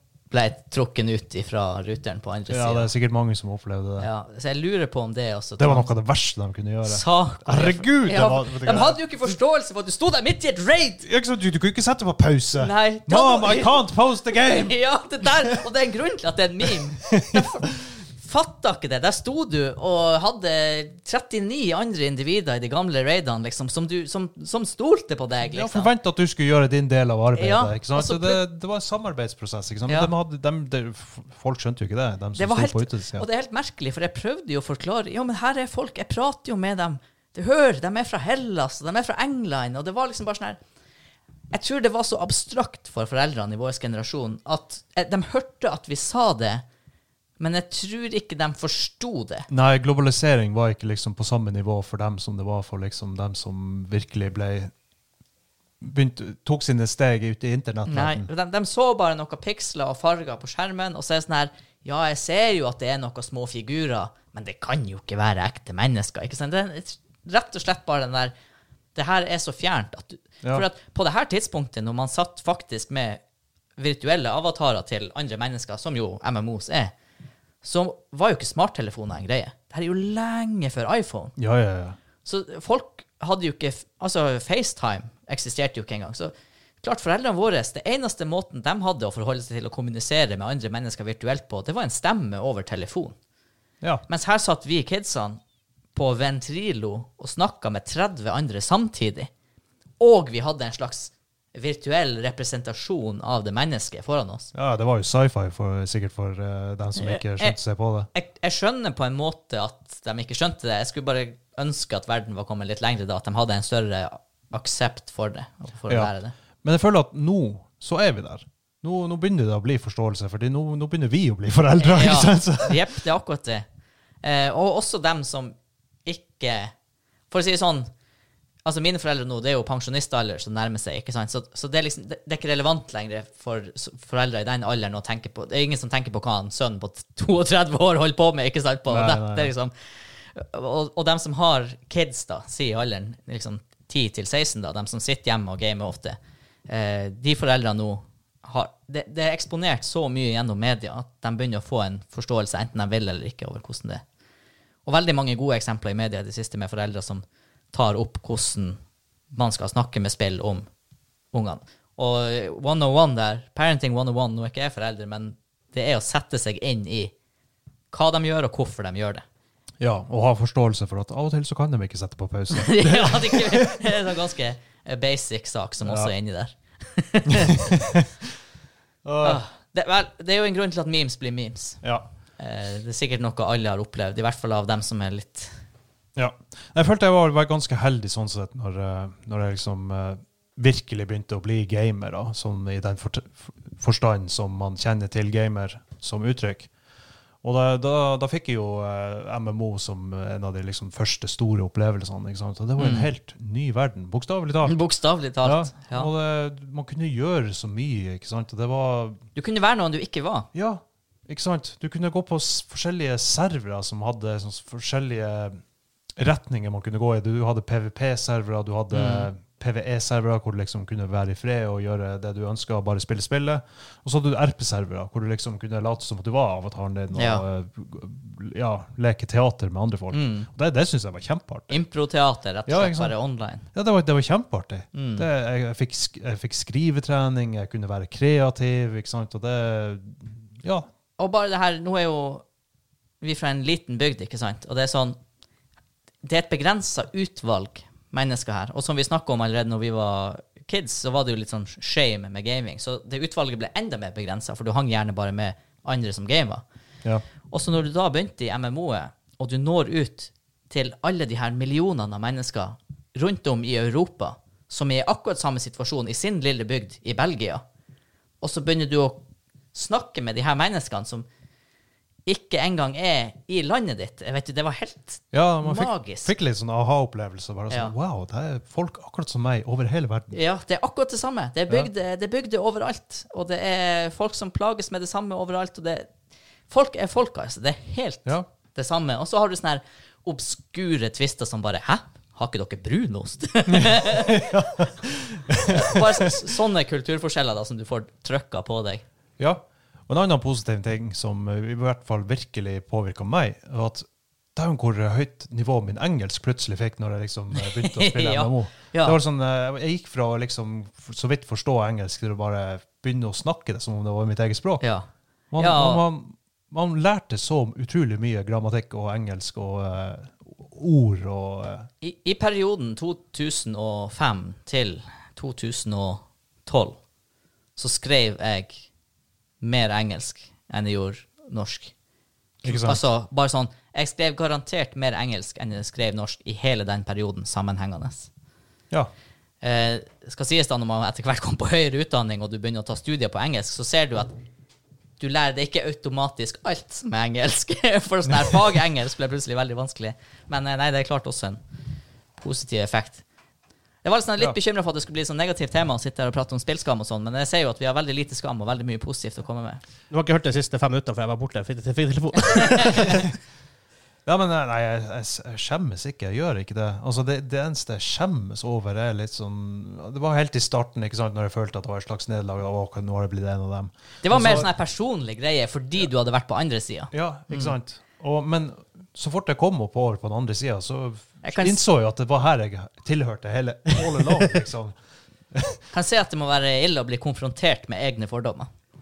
ble trukket ut ifra ruteren på andre Ja, sida. det er sikkert mange som opplevde det. Ja, så jeg lurer på om det også Det var noe av det verste de kunne gjøre. Sak. Herregud! Ja, det var, vet du de hva? hadde jo ikke forståelse for at du sto der midt i et raid! Ikke sant, du, du kunne ikke sette på pause. Nei, ta Mom, nå- I can't post the game! Ja, det der, Og det er en grunn til at det er en meme. Jeg fatta ikke det. Der sto du og hadde 39 andre individer i de gamle raidene liksom, som, du, som, som stolte på deg. Jeg liksom. forventa at du skulle gjøre din del av arbeidet. Ja, ikke sant? og så det, det var en samarbeidsprosess. Ikke sant? Ja. Men de hadde, de, de, folk skjønte jo ikke det, de som Det var sto helt, på og utesida. det er helt merkelig, for jeg prøvde jo å forklare Ja, men her er folk, jeg prater jo med dem. Du hører, de er fra Hellas, og de er fra England, og det var liksom bare sånn her Jeg tror det var så abstrakt for foreldrene i vår generasjon at eh, de hørte at vi sa det, men jeg tror ikke de forsto det. Nei, globalisering var ikke liksom på samme nivå for dem som det var for liksom dem som virkelig ble begynte, Tok sine steg ut i Nei, internettverdenen. de, de så bare noen piksler og farger på skjermen, og så er det sånn her Ja, jeg ser jo at det er noen små figurer, men det kan jo ikke være ekte mennesker. Ikke sant? Det er rett og slett bare den der Det her er så fjernt at du Ja. For at på det her tidspunktet, når man satt faktisk med virtuelle avatarer til andre mennesker, som jo MMOs er, så var jo ikke smarttelefoner en greie. Det her er jo lenge før iPhone. Ja, ja, ja. Så folk hadde jo ikke Altså, FaceTime eksisterte jo ikke engang. Så klart, foreldrene våre Det eneste måten de hadde å forholde seg til å kommunisere med andre mennesker virtuelt på, det var en stemme over telefon. ja. Mens her satt vi kidsene på Ventrilo og snakka med 30 andre samtidig. Og vi hadde en slags virtuell representasjon av det mennesket foran oss. Ja, det var jo sci-fi for, sikkert for eh, dem som Eh, ikke eh. skjønte seg på det. jeg, jeg skjønner på en måte at de ikke skjønte det. Jeg skulle bare ønske at verden var kommet litt lengre da, at de hadde en større aksept for det. og For å Ja. lære det. Men jeg føler at nå så er vi der. Nå, nå begynner det å bli forståelse, for nå, nå begynner vi å bli foreldre. Ja. ikke sant? Så- Jepp, det er akkurat det. Eh, og også dem som ikke For å si det sånn Altså Mine foreldre nå det er jo pensjonistalder som nærmer seg. ikke sant? Så, så det, er liksom, det, det er ikke relevant lenger for s- foreldre i den alderen å tenke på Det er ingen som tenker på hva en sønn på 32 år holder på med. ikke sant? På, Nei, det, nei, det er liksom, og, og dem som har kids, da, sier alderen liksom 10 til 16, da, dem som sitter hjemme og gamer ofte, eh, de foreldrene nå har det, det er eksponert så mye gjennom media at de begynner å få en forståelse, enten de vil eller ikke, over hvordan det er. Og veldig mange gode eksempler i media i det siste med foreldre som tar opp hvordan man skal snakke med spill om ungene. Og 101 der, Parenting 101, nå er ikke jeg forelder, men det er å sette seg inn i hva de gjør, og hvorfor de gjør det. Ja, og ha forståelse for at av og til så kan de ikke sette på pause. ja, det er ikke- det er en sånn ganske basic sak som også Ja. er inni der. Ah, det, vel, det er jo en grunn til at memes blir memes. Ja. Eh, det er sikkert noe alle har opplevd, i hvert fall av dem som er litt ja. Jeg følte jeg var, var ganske heldig sånn sett når, eh, når jeg liksom eh, virkelig begynte å bli gamer, da, sånn i den fort- forstand som man kjenner til gamer som uttrykk. Og da, da, da fikk jeg jo eh, MMO som en av de liksom første store opplevelsene. ikke sant? Og det var en helt ny verden, bokstavelig talt. Bokstavelig talt. Ah. Ja, Ja. Og det, man kunne gjøre så mye, ikke sant? Og det var Du kunne være noen du ikke var. Ja, ikke sant? Du kunne gå på s forskjellige servere som hadde sånn s- forskjellige retninger man kunne gå i. Du hadde PVP-servere, du hadde Mm. PVE-servere, hvor du liksom kunne være i fred og gjøre det du ønska, bare spille spillet. Og så hadde du RP-servere, hvor du liksom kunne late som at du var avataren din, og Ja. ja. ja, leke teater med andre folk. Mm. Og det, det syns jeg var kjempeartig. Improteater, rett og Ja, slett ikke sant. bare online. Ja, det var, det var kjempeartig. Mm. Det, jeg, jeg, fikk, sk- jeg fikk skrivetrening, jeg kunne være kreativ, ikke sant, og det Ja. Og bare det her, nå er jo vi fra en liten bygd, ikke sant? Og det er sånn Det er et begrensa utvalg mennesker her. Og som vi snakka om allerede når vi var kids, så var det jo litt sånn shame med gaming. Så det utvalget ble enda mer begrensa, for du hang gjerne bare med andre som gamer. Ja. Og så når du da begynte i MMO-et, og du når ut til alle de her millionene av mennesker rundt om i Europa, som er i akkurat samme situasjon i sin lille bygd i Belgia, og så begynner du å snakke med de her menneskene som ikke engang er i landet ditt. Jeg vet jo, det var helt ja man fikk, Magisk. fikk litt sånn aha-opplevelse. Bare Ja. sånn Wow, det er folk akkurat som meg over hele verden. Ja, det er akkurat det samme. Det er bygde, det er bygde overalt. Og det er folk som plages med det samme overalt. Og det, folk er folk, altså. Det er helt Ja. det samme. Og så har du sånne her obskure tvister som bare Hæ? Har ikke dere brunost? bare så, sånne kulturforskjeller da som du får trøkka på deg. Ja. Og en annen positiv ting som eh, i hvert fall virkelig påvirka meg, var at Dæven, hvor høyt nivå min engelsk plutselig fikk når jeg liksom eh, begynte å spille Ja. MMO. Ja. Det var sånn, eh, Jeg gikk fra å liksom f- så vidt forstå engelsk til å bare begynne å snakke det som om det var mitt eget språk. Ja. Man, Ja. man, man, man lærte så utrolig mye grammatikk og engelsk og eh, ord og eh, I, I perioden 2005 til 2012 så skrev jeg mer engelsk enn jeg gjorde norsk. Ikke sant? Altså, bare sånn, jeg skrev garantert mer engelsk enn jeg skrev norsk i hele den perioden sammenhengende. Ja. Eh, skal sies da Når man etter hvert kommer på høyere utdanning og du begynner å ta studier på engelsk, så ser du at du lærer deg ikke automatisk alt med engelsk. For sånn her fagengelsk ble plutselig veldig vanskelig. Men eh, nei, det er klart også en positiv effekt. Jeg var liksom litt Ja. bekymret bekymra for at det skulle bli et sånn negativt tema å sitte her og prate om spillskam og sånn, men jeg ser jo at vi har veldig lite skam og veldig mye positivt å komme med. Du har ikke hørt de siste fem minuttene, for jeg var borte. Fikk, fikk telefon. ja, men eh, nei, jeg, jeg, jeg skjemmes ikke. Jeg gjør ikke det. Altså, det, det eneste jeg skjemmes over, er litt sånn Det var helt i starten, ikke sant, når jeg følte at det var et slags nederlag. og, Å, nå har jeg blitt en av dem. Det var Og mer så- sånn her personlig greie fordi du hadde vært på andre sida. Ja, ikke sant. Og, men så fort jeg kom opp over på den andre sida, så Jeg kan s- innså jeg at det var her jeg tilhørte hele all along, liksom. Kan se at det må være ille å bli konfrontert med egne fordommer.